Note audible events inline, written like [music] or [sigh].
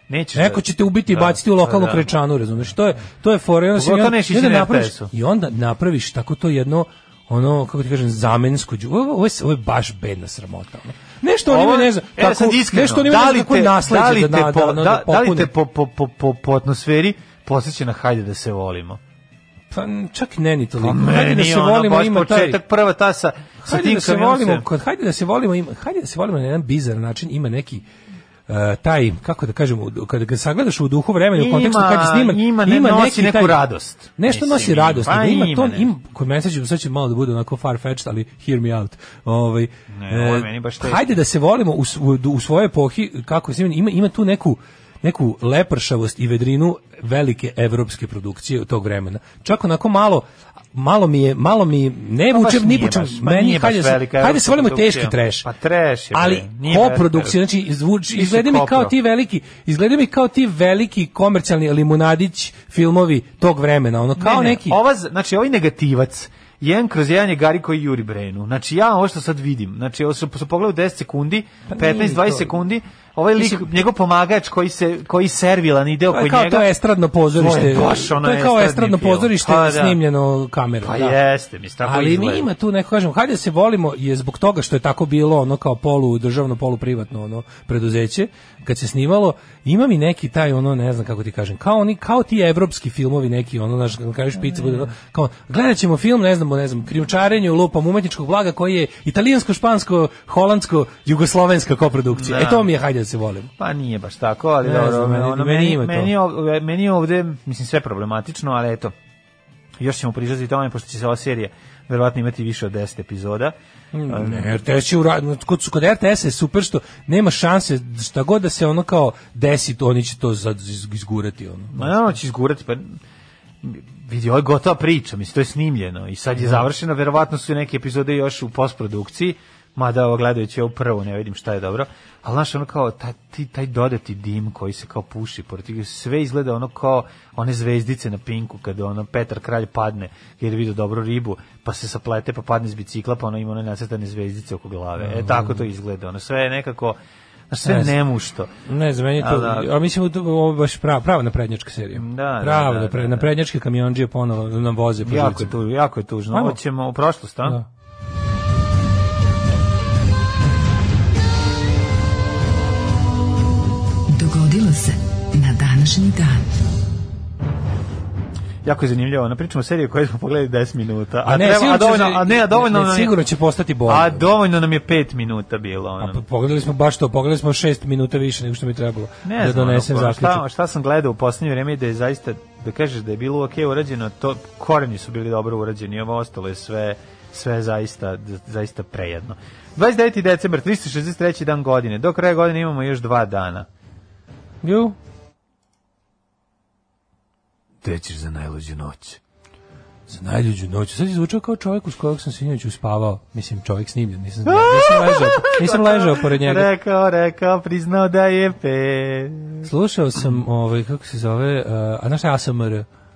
Nećeš Neko da- će te ubiti i Da, baciti u lokalnu da. krečanu, razumeš? To je to je fora. I onda, se- i Pogotovo onda- ne šiši i onda na napraviš, RTS-u. i onda napraviš tako to jedno ono kako ti kažem zamensku đu- ovo, ovo, je, s- ovo je baš bedna sramota. ono. Nešto oni Ovo- imaju, ne znam, E, da kako sad iskreno, nešto oni da imaju li kako te- nasleđe da li da, te na- da, po- ono, da- da li popune. te po, po, po, po, po atmosferi posjeća na hajde da se volimo? Pa, čak ne ni toliko. Pa Hajde da meni se ono, volimo baš ima taj početak, prva ta sa, sa Hajde tim da se kamionom volimo, kod hajde da se volimo, ima, hajde da se volimo na jedan bizar način, ima neki e, taj kako da kažem u- kada ga sagledaš u duhu vremena u kontekstu Ima- kad je sniman ima, ne nosi neku radost. nešto Mislim, nosi radost pa nego ima ima, to ne. ima kod mene sad će- sad će malo da bude onako far fetched ali hear me out ovaj Ne, ovo je e, meni baš teško. hajde da se volimo u, s- u, u svojoj epohi kako je sniman ima ima tu neku neku lepršavost i vedrinu velike evropske produkcije od tog vremena. Čak onako malo malo mi je, malo mi ne Pa baš vuče ni nije po čemu. baš, ma Meni nije baš hajde, se- velika hajde se evropska volimo produkcija. teški trash. Pa trash je, Ali bre, nije ko velika produkcija, znači izvuč, Ti si izgleda mi kao kopro. ti veliki, izgleda mi kao ti veliki komercijalni limunadić filmovi tog vremena, ono kao Ne, ne, neki. Ova, z- znači, ovaj negativac, jedan kroz jedan je Gari koji juri Brenu. Znači, ja ovo što sad vidim, znači, ovo su, su pogledao 10 sekundi, Pa nije 15-20 to. sekundi, ovaj lik, Mislim- njegov pomagač koji se koji servilan ide To oko je kao njega. to estradno pozorište. To je baš ono To je kao estradni estradno film. pozorište Pa da. snimljeno kamerom. Pa da. jeste, mislim, tako Ali izgleda. ima tu neko kažemo, hajde da se volimo je zbog toga što je tako bilo ono kao polu državno, polu privatno ono preduzeće kad se snimalo, ima mi neki taj ono ne znam kako ti kažem, kao oni kao ti evropski filmovi neki ono znaš kako kažeš pizza bude ono, kao gledaćemo film ne znam, o, ne znam, krijumčarenje u lupam umetničkog blaga koji je italijansko, špansko, holandsko, jugoslovenska koprodukcija. Da. E to mi je hajde da se volimo. Pa nije baš tako, ali Ne dobro, znam, me- meni- ono, meni meni, ima to. meni, ov- meni je ovde, mislim, sve problematično, ali eto, Još ćemo prižati tome, pošto će se ova serija verovatno imati više od 10 epizoda. Mm, Ne, RTS je u ra- kod, kod RTS je super što nema šanse šta god da se ono kao desi, to oni će to za- iz- izgurati ono. Ma naravno će izgurati, pa vidi, ovo je gotova priča, mislim, to je snimljeno i sad je završeno, verovatno su neke epizode još u postprodukciji, mada ovo gledajući ovu prvu ne vidim šta je dobro, ali znaš, ono kao, taj, ti- taj dodati dim koji se kao puši, pored toga sve izgleda ono kao one zvezdice na pinku, kada ono Petar Kralj padne, jer je vidio dobru ribu, pa se saplete, pa padne iz bicikla, pa ono ima one nacrtane zvezdice oko glave. E, tako to izgleda, ono, sve je nekako, znaš, sve Mm. Ne znam. nemušto. Ne znam, meni je to, A da. a mislim da ovo je baš prava, prava naprednjačka serija. Da, da, prava da, da, da. napre, naprednjačke kamionđije ponovo nam voze po Jako je, žicama. tu, jako je tužno. Ajmo. Hoćemo u prošlost, a? Da. Dogodilo se na današnji dan. Jako je zanimljivo. ono, Napričamo seriju koju smo pogledali 10 minuta. A, ne, treba, sigurno će- a dovoljno, a ne, a dovoljno ne, nam je- sigurno će postati bolje. A dovoljno nam je 5 minuta bilo. Ono. Pa Pogledali smo baš to, pogledali smo šest minuta više nego što mi trebalo ne da znam, donesem ono, šta, zaključak. šta sam gledao u posljednje vreme i da je zaista, da kažeš da je bilo ok urađeno, to koreni su bili dobro urađeni, ovo ostalo je sve sve zaista, zaista prejedno. 29. decembar, 363. dan godine. Do kraja godine imamo još dva dana. Ju, Te ćeš za najluđu noć. za najljuđu noć. Sad je zvučao kao čovjek uz kojeg sam sinoć uspavao. Mislim, čovjek snimljen, [laughs] nisam, nisam ležao, nisam ležao pored njega. Rekao, rekao, priznao da je pe... Slušao sam, ovaj, kako se zove, uh, a znaš šta je ASMR?